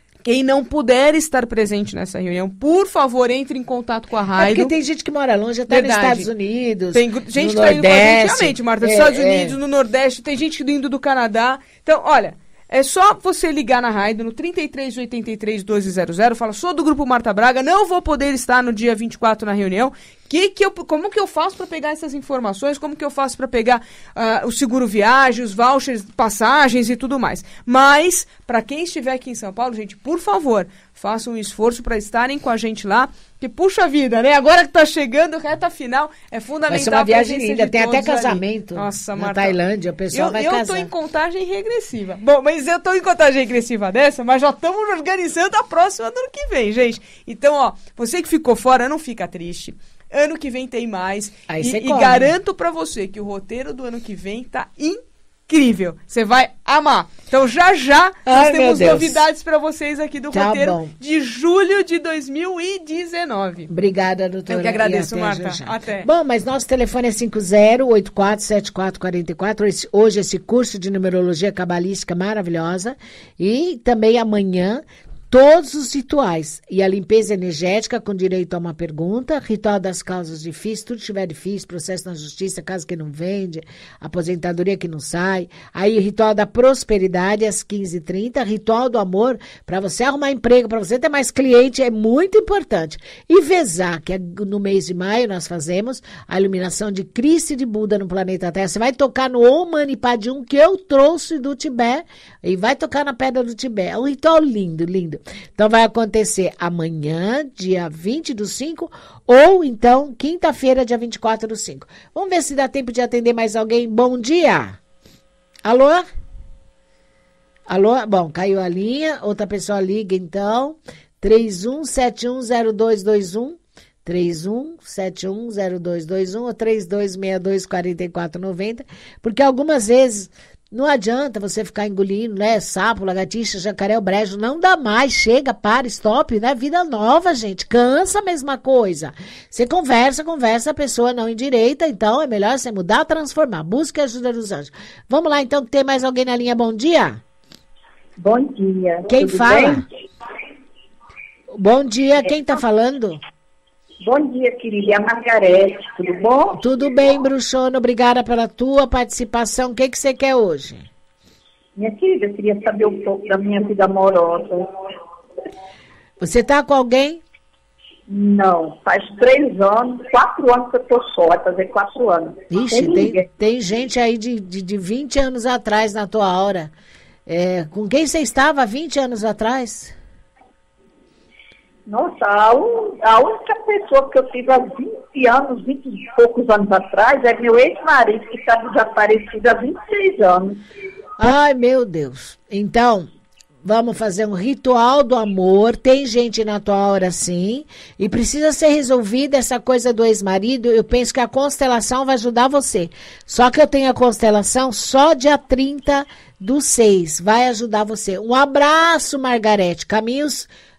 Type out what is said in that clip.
Quem não puder estar presente nessa reunião, por favor, entre em contato com a É Raido. porque tem gente que mora longe, até nos Verdade. Estados Unidos. Tem gente no que tá indo com a gente realmente, Marta, nos É, Estados é. Unidos, no Nordeste, tem gente indo do Canadá. Então, olha, é só você ligar na Raido no 33 83 1200, fala, sou do grupo Marta Braga, não vou poder estar no dia 24 na reunião. Que que eu, como que eu faço para pegar essas informações? Como que eu faço para pegar ah, o seguro viagem, os vouchers, passagens e tudo mais? Mas, para quem estiver aqui em São Paulo, gente, por favor, façam um esforço para estarem com a gente lá. Que puxa vida, né? Agora que tá chegando, reta final, é fundamental Vai ser uma viagem linda. Tem até todos ali. casamento Nossa, na Marta. Tailândia. O pessoal eu, vai eu casar. tô em contagem regressiva. Bom, mas eu tô em contagem regressiva dessa, mas já estamos organizando a próxima do ano que vem, gente. Então, ó, você que ficou fora, não fica triste. Ano que vem tem mais. Aí e, e garanto pra você que o roteiro do ano que vem tá incrível. Você vai amar. Então, já já nós Ai, meu temos novidades pra vocês aqui do Tá roteiro bom. de julho de 2019. Obrigada, doutora. Eu que agradeço, até Marta. já já. Até. Bom, mas nosso telefone é 50847444. Esse- Hoje esse curso de numerologia cabalística maravilhosa. E também amanhã todos os rituais. E a limpeza energética com direito a uma pergunta, ritual das causas difíceis, tudo que tiver difícil, processo na justiça, casa que não vende, aposentadoria que não sai. Aí ritual da prosperidade às 15h30, ritual do amor para você arrumar emprego, para você ter mais cliente, é muito importante. E vezar, que é no mês de maio nós fazemos a iluminação de Cristo e de Buda no planeta Terra. Você vai tocar no Om Mani que eu trouxe do Tibete e vai tocar na pedra do Tibete. É um ritual lindo, lindo. Então vai acontecer amanhã, dia 20 do 5, ou então quinta-feira, dia 24 do 5. Vamos ver se dá tempo de atender mais alguém. Bom dia. Alô? Alô? Bom, caiu a linha. Outra pessoa liga então. 31710221. 31710221 ou 32624490. Porque algumas vezes não adianta você ficar engolindo, né? Sapo, lagartixa, jacaré, o brejo. Não dá mais. Chega, para, stop, né? Vida nova, gente. Cansa a mesma coisa. Você conversa, conversa, a pessoa não endireita. Então é melhor você mudar, transformar. Busque a ajuda dos anjos. Vamos lá, então, tem mais alguém na linha? Bom dia. Bom dia. Quem fala? bem? Bom dia, quem tá falando? Bom dia, querida. É a Margarete, tudo bom? Tudo bem, Bruxona. Obrigada pela tua participação. O que, que você quer hoje? Minha querida, eu queria saber um pouco da minha vida amorosa. Você tá com alguém? Não, faz três anos, quatro anos que eu tô só, vai fazer quatro anos. Ixi, Tem tem, tem gente aí de, de, de 20 anos atrás na tua hora. É, com quem você estava há 20 anos atrás? Nossa, a, a única pessoa que eu tive há 20 anos, 20 e poucos anos atrás, é meu ex-marido, que está desaparecido há 26 anos. Ai, meu Deus. Então, vamos fazer um ritual do amor. Tem gente na tua hora, sim. E precisa ser resolvida essa coisa do ex-marido. Eu penso que a constelação vai ajudar você. Só que eu tenho a constelação só dia 30 do 6. Vai ajudar você. Um abraço, Margarete. Caminhos